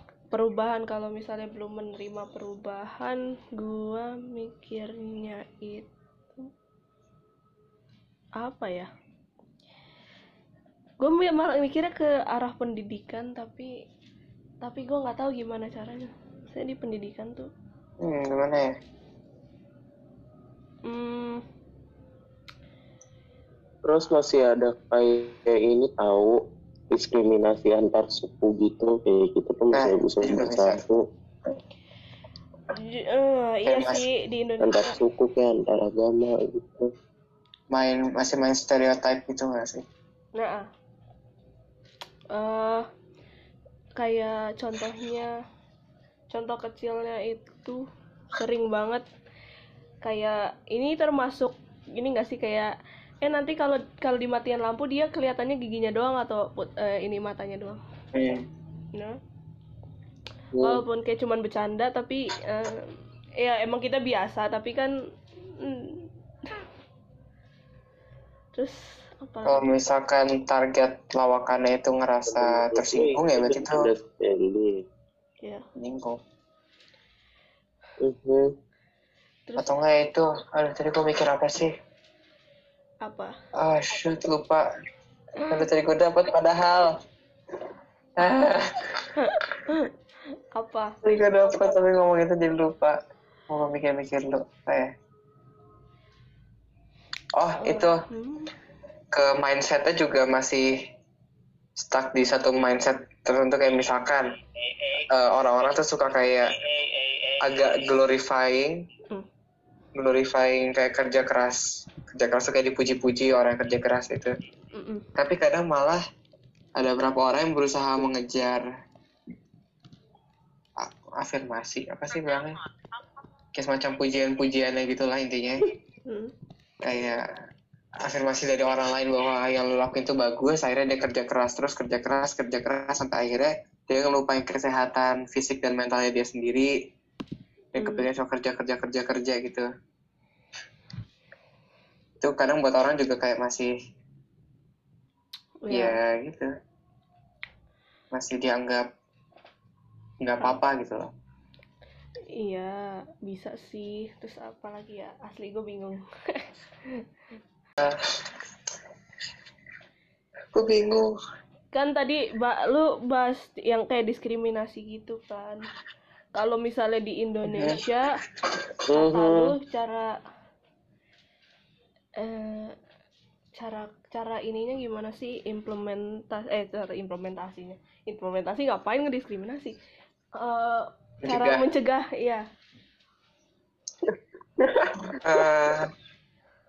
perubahan kalau misalnya belum menerima perubahan, gua mikirnya itu apa ya? Gue malah mikirnya ke arah pendidikan, tapi tapi gue nggak tahu gimana caranya. Saya di pendidikan tuh, hmm, gimana ya hmm, terus masih ada kayak ini tahu diskriminasi antar suku gitu kayak gitu tuh Nah, bisa bisa itu bisa. bersatu eh, iya Kayak mas- sih di antar Indonesia. suku kayak antar agama gitu main masih main stereotype gitu nggak sih Nah, eh kayak contohnya, contoh kecilnya itu sering banget kayak ini termasuk ini nggak sih kayak eh nanti kalau kalau dimatiin lampu dia kelihatannya giginya doang atau put- eh, ini matanya doang. hmm. Nah, Hmm. walaupun kayak cuman bercanda tapi eh, ya emang kita biasa tapi kan mm, terus Apa? kalau misalkan target lawakannya itu ngerasa tersinggung ya berarti itu Understanding. ya menyinggung Mhm. terus atau enggak itu aduh tadi gue mikir apa sih apa? Ah shoot lupa. Aduh tadi gue dapat padahal. Ah apa? Tadi gue dapat tapi ngomong itu jadi lupa. Mau mikir-mikir lu kayak oh itu. Hmm. ke mindsetnya juga masih stuck di satu mindset tertentu kayak misalkan eh, orang-orang tuh suka kayak agak glorifying. Hmm. Glorifying kayak kerja keras. Kerja keras tuh kayak dipuji-puji orang yang kerja keras itu. Mm-mm. tapi kadang malah ada beberapa orang yang berusaha mengejar afirmasi. Apa sih bilangnya? Kayak semacam pujian-pujiannya gitulah intinya. Hmm. kayak afirmasi dari orang lain bahwa yang lu lakuin itu bagus akhirnya dia kerja keras terus kerja keras kerja keras sampai akhirnya dia ngelupain kesehatan fisik dan mentalnya dia sendiri dia Hmm. kepengen cuma kerja kerja kerja kerja gitu. Itu kadang buat orang juga kayak masih ya ya gitu. Masih dianggap nggak apa-apa gitu loh. Iya bisa sih. Terus apa lagi ya? Asli gue bingung. Gue bingung. Kan tadi ba lu bahas yang kayak diskriminasi gitu kan kalau misalnya di Indonesia kata Mhm. lu cara eh cara cara ininya gimana sih? Implementasi eh cara implementasinya. Implementasi ngapain? Ngediskriminasi. Eh cara mencegah. ya Eh,